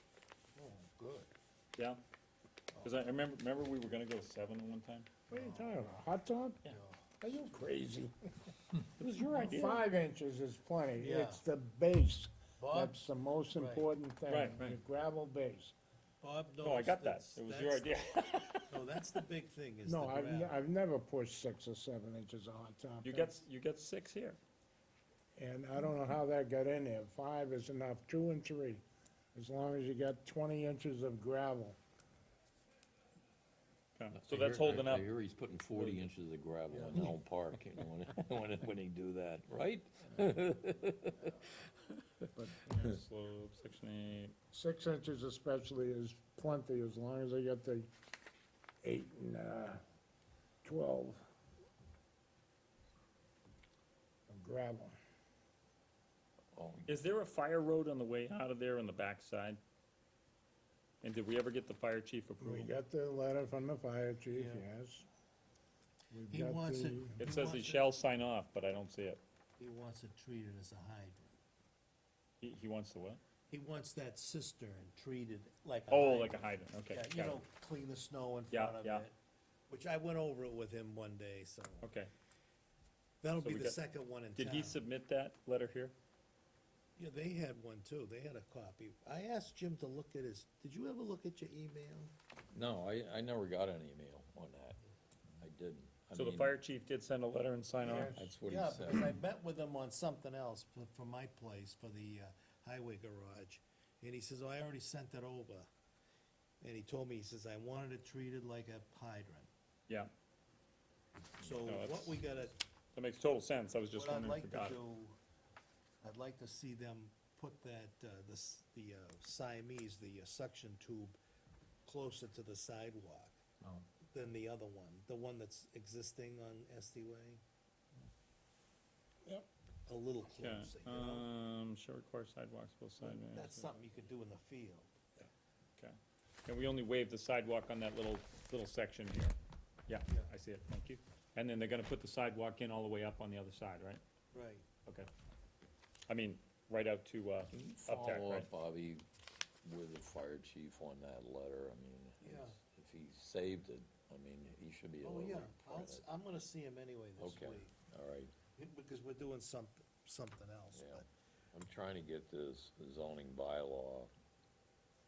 Oh, good. Yeah? Because I I remember, remember we were gonna go seven one time? What are you talking about, hot dog? Yeah. Are you crazy? It was your idea. Right, Five inches is plenty, Yeah. it's the base, Bob, that's the most important thing. Right, right. The gravel base. Bob knows. Oh, I got that. that's- It was your that's- idea. No, that's the big thing, is the No, I've, gravel. ne- I've never pushed six or seven inches of hot top. You got, s- you got six here. And I don't know how that got in there, five is enough, two and three, as long as you got twenty inches of gravel. Okay, I- So I that's hear- I- holding up. I hear he's putting forty inches of gravel in Elm Park, you know, when, when, when he do that, right? Slope, section eight. Six inches especially is plenty, as long as they get the eight and, uh, twelve of gravel. Oh, Is there a fire road on the way out of there on the backside? And did we ever get the fire chief We approval? got the letter from the fire chief, Yeah. yes. We've He got wants it, the- It says he he wants it- shall sign off, but I don't see it. He wants it treated as a hydrant. He, he wants the what? He wants that cistern treated like a Oh, hydrant. like a hydrant, okay. Yeah, you got it. know, clean the snow in Yeah, front of yeah. it, which I went over it with him one day, so. Okay. That'll So be we the got- second one in town. Did he submit that letter here? Yeah, they had one too, they had a copy. I asked Jim to look at his, did you ever look at your email? No, I, I never got an email on that, I didn't. I So the mean, fire chief did send a letter and sign off? Yes. That's what he Yeah, because I said, met with him on something else for, for my place, for the uh, highway garage, and he says, oh, I already sent it over. And he told me, he says, I wanted it treated like a hydrant. Yeah, So No, what that's- we gotta, that makes total sense. I was just what I'd wondering if like we to got it. do, I'd like to see them put that, uh, this, the uh, Siamese, the uh, suction tube closer to the sidewalk Oh. than the other one, the one that's existing on Estee Way. Yep. A little Yeah, closer, you know? um, shall require sidewalks, both Well, sides. That's something you could do in the field. Okay. And we only waived the sidewalk on that little, little section here. Yeah, Yeah. I see it, thank you. And then they're gonna put the sidewalk in all the way up on the other side, right? Right. Okay. I mean, right out to, uh, Can you up there, follow right? up, Bobby, with the fire chief on that letter, I mean, Yeah. if he saved it, I mean, he should be Oh, able to yeah, reprint I'll, it. s- I'm gonna see him anyway this Okay. week, All right, it- because we're doing some, something else, Yeah. but, I'm trying to get this zoning bylaw